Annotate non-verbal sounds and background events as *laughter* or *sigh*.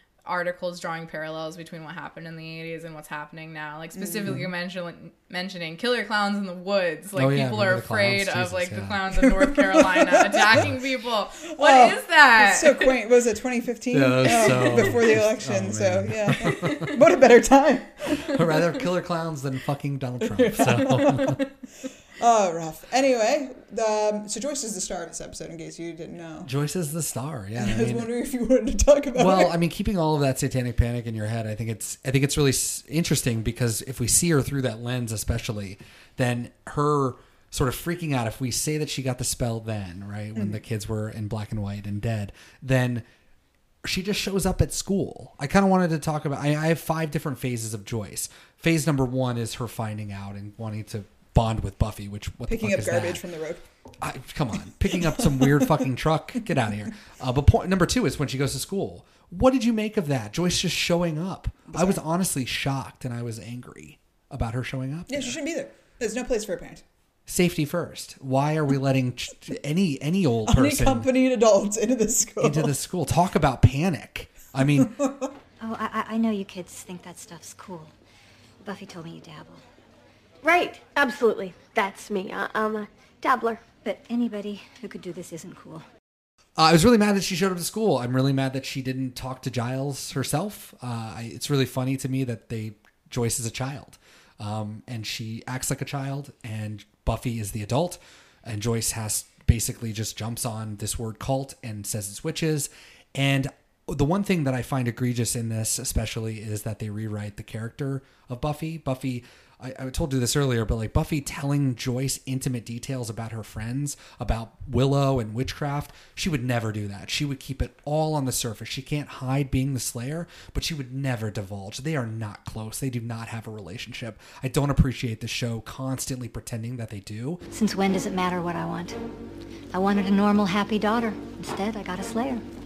articles drawing parallels between what happened in the 80s and what's happening now, like specifically mm-hmm. mention, mentioning killer clowns in the woods. Like Oh, yeah, people are remember the clowns? afraid of Jesus, like the clowns cloowns in North Carolina *laughs* attacking people. Oh, what is that? It's so quaint. Was it 2015? Yeah, Oh, so- *laughs* before the *laughs* oh, election. Oh, so yeah, what a better time. I'd rather killer clowns than fucking Donald Trump. So Oh, rough. Anyway, um, so Joyce is the star of this episode, in case you didn't know. Joyce is the star. Yeah. I I was mean, wondering if you wanted to talk about well, it. I mean, keeping all of that satanic panic in your head, I think it's I think it's really s- interesting because if we see her through that lens, especially, then her sort of freaking out. If we say that she got the spell then, right when the kids were in black and white and dead, then she just shows up at school. I kind of wanted to talk about. I, I have five different phases of Joyce. Phase number one is her finding out and wanting to bond with Buffy, which what Picking the up fuck is garbage that? from the road. I, come on, picking up some weird fucking truck. Get out of here. Uh, but point number two is when she goes to school. What did you make of that? Joyce just showing up. I was honestly shocked and I was angry about her showing up. Yeah, she shouldn't be there. There's no place for a parent. Safety first. Why are we letting ch- any any old *laughs* person Unaccompanied adults into the school. into the school? Talk about panic. I mean, *laughs* Oh, I, I- I know you kids think that stuff's cool. Buffy told me you dabble. Right, absolutely. That's me. I- I'm a dabbler. But anybody who could do this isn't cool. Uh, I was really mad that she showed up to school. I'm really mad that she didn't talk to Giles herself. Uh, I, it's really funny to me that they Joyce is a child, um, and she acts like a child, and Buffy is the adult, and Joyce has basically just jumps on this word cult and says it's witches. And the one thing that I find egregious in this, especially, is that they rewrite the character of Buffy. Buffy, I, I told you this earlier, but like Buffy telling Joyce intimate details about her friends, about Willow and witchcraft, she would never do that. She would keep it all on the surface. She can't hide being the Slayer, but she would never divulge. They are not close. They do not have a relationship. I don't appreciate the show constantly pretending that they do. Since when does it matter what I want? I wanted a normal, happy daughter. Instead, I got a slayer.